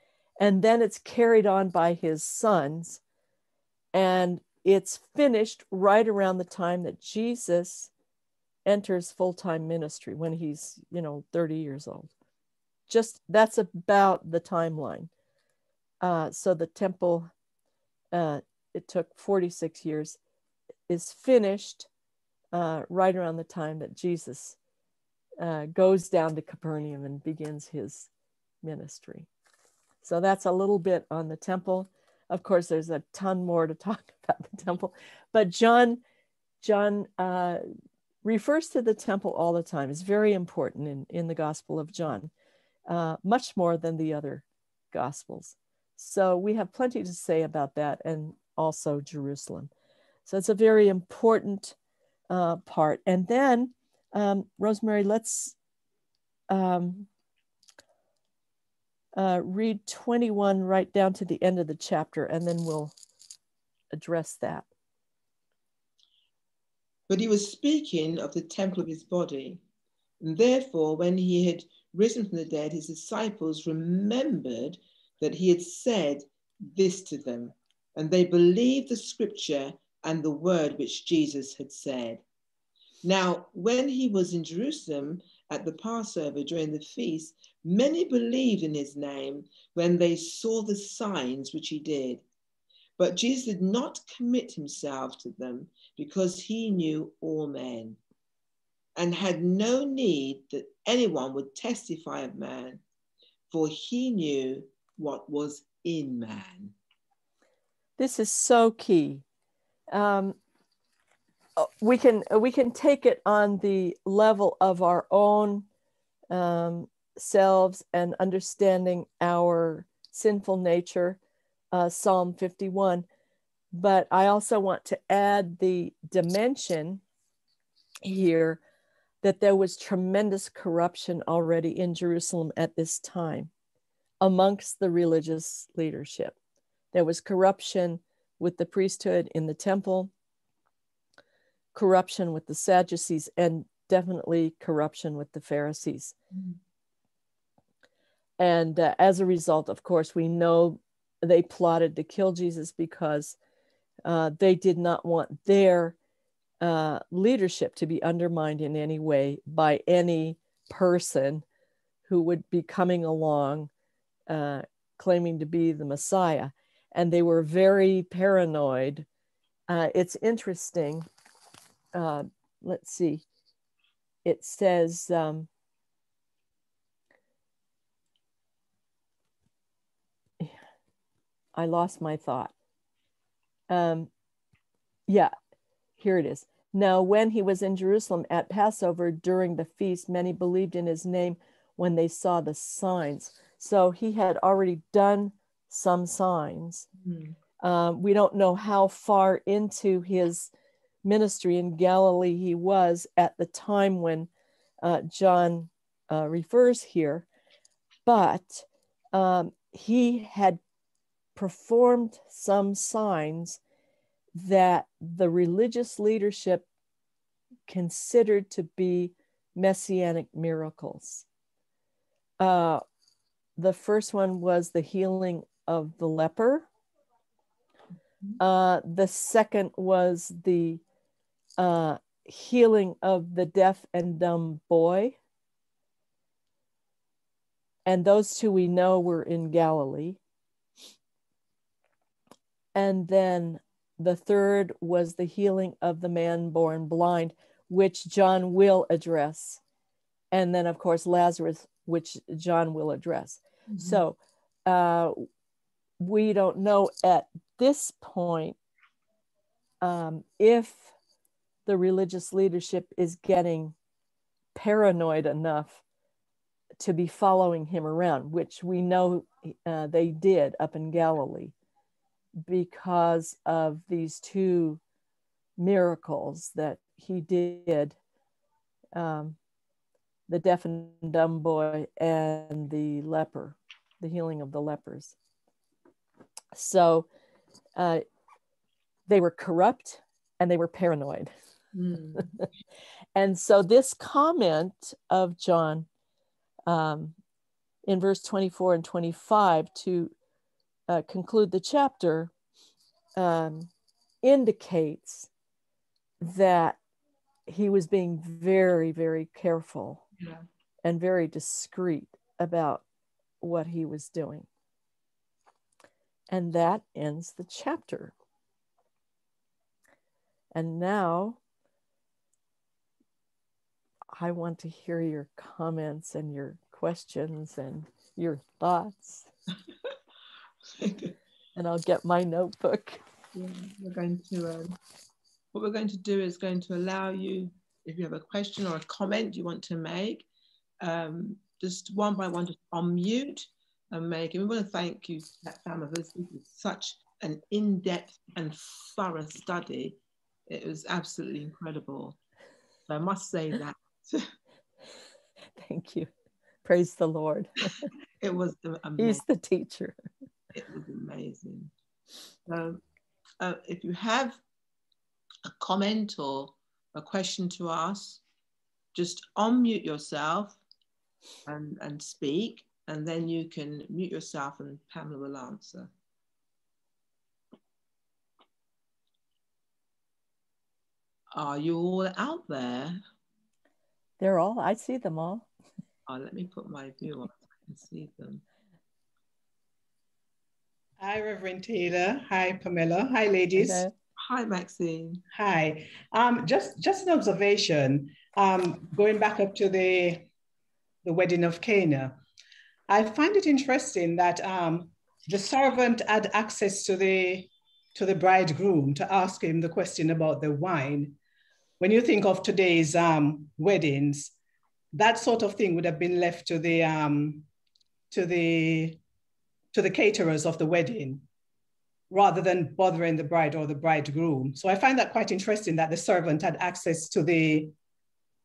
And then it's carried on by his sons. And it's finished right around the time that Jesus enters full-time ministry when he's, you know, 30 years old. Just that's about the timeline. Uh, so the temple, uh, it took 46 years, is finished uh, right around the time that Jesus uh, goes down to Capernaum and begins his ministry. So that's a little bit on the temple. Of course, there's a ton more to talk about the temple, but John, John uh, refers to the temple all the time. It's very important in, in the Gospel of John, uh, much more than the other Gospels. So we have plenty to say about that and also Jerusalem. So it's a very important uh, part. And then, um, Rosemary, let's um, uh, read 21 right down to the end of the chapter, and then we'll address that. But he was speaking of the temple of his body. And therefore, when he had risen from the dead, his disciples remembered that he had said this to them, and they believed the scripture and the word which Jesus had said. Now, when he was in Jerusalem at the Passover during the feast, Many believed in his name when they saw the signs which he did. But Jesus did not commit himself to them because he knew all men and had no need that anyone would testify of man, for he knew what was in man. This is so key. Um, we can we can take it on the level of our own um, selves and understanding our sinful nature, uh, Psalm 51. But I also want to add the dimension here that there was tremendous corruption already in Jerusalem at this time amongst the religious leadership. There was corruption with the priesthood in the temple, corruption with the Sadducees, and definitely corruption with the Pharisees. Mm-hmm. And uh, as a result, of course, we know they plotted to kill Jesus because uh, they did not want their uh, leadership to be undermined in any way by any person who would be coming along uh, claiming to be the Messiah. And they were very paranoid. Uh, it's interesting. Uh, let's see. It says, um, I lost my thought. Um, yeah, here it is. Now, when he was in Jerusalem at Passover during the feast, many believed in his name when they saw the signs. So he had already done some signs. Mm-hmm. Um, we don't know how far into his ministry in Galilee he was at the time when uh, John uh, refers here, but um, he had performed some signs that the religious leadership considered to be messianic miracles. Uh, the first one was the healing of the leper. Uh, the second was the uh, healing of the deaf and dumb boy. And those two we know were in Galilee. And then the third was the healing of the man born blind, which John will address. And then, of course, Lazarus, which John will address. Mm-hmm. So uh, we don't know at this point um, if the religious leadership is getting paranoid enough to be following him around, which we know uh, they did up in Galilee because of these two miracles that he did um, the deaf and dumb boy and the leper, the healing of the lepers. So uh, they were corrupt and they were paranoid. Mm. and so this comment of John um, in verse 24 and 25 to uh, conclude the chapter um, indicates that he was being very, very careful yeah. and very discreet about what he was doing. And that ends the chapter. And now I want to hear your comments and your questions and your thoughts. and I'll get my notebook. Yeah, we're going to, um, what we're going to do is going to allow you, if you have a question or a comment you want to make, um, just one by one, just unmute and make. And we want to thank you, this. This is such an in-depth and thorough study. It was absolutely incredible. So I must say that. Thank you. Praise the Lord. it was amazing. He's the teacher. It was amazing. So, uh, if you have a comment or a question to ask, just unmute yourself and, and speak, and then you can mute yourself and Pamela will answer. Are you all out there? They're all, I see them all. Oh, let me put my view on so I can see them. Hi, Reverend Taylor. Hi, Pamela. Hi, ladies. Hello. Hi, Maxine. Hi. Um, just, just an observation. Um, going back up to the, the wedding of Cana, I find it interesting that um, the servant had access to the to the bridegroom to ask him the question about the wine. When you think of today's um, weddings, that sort of thing would have been left to the um, to the to the caterers of the wedding rather than bothering the bride or the bridegroom. So I find that quite interesting that the servant had access to the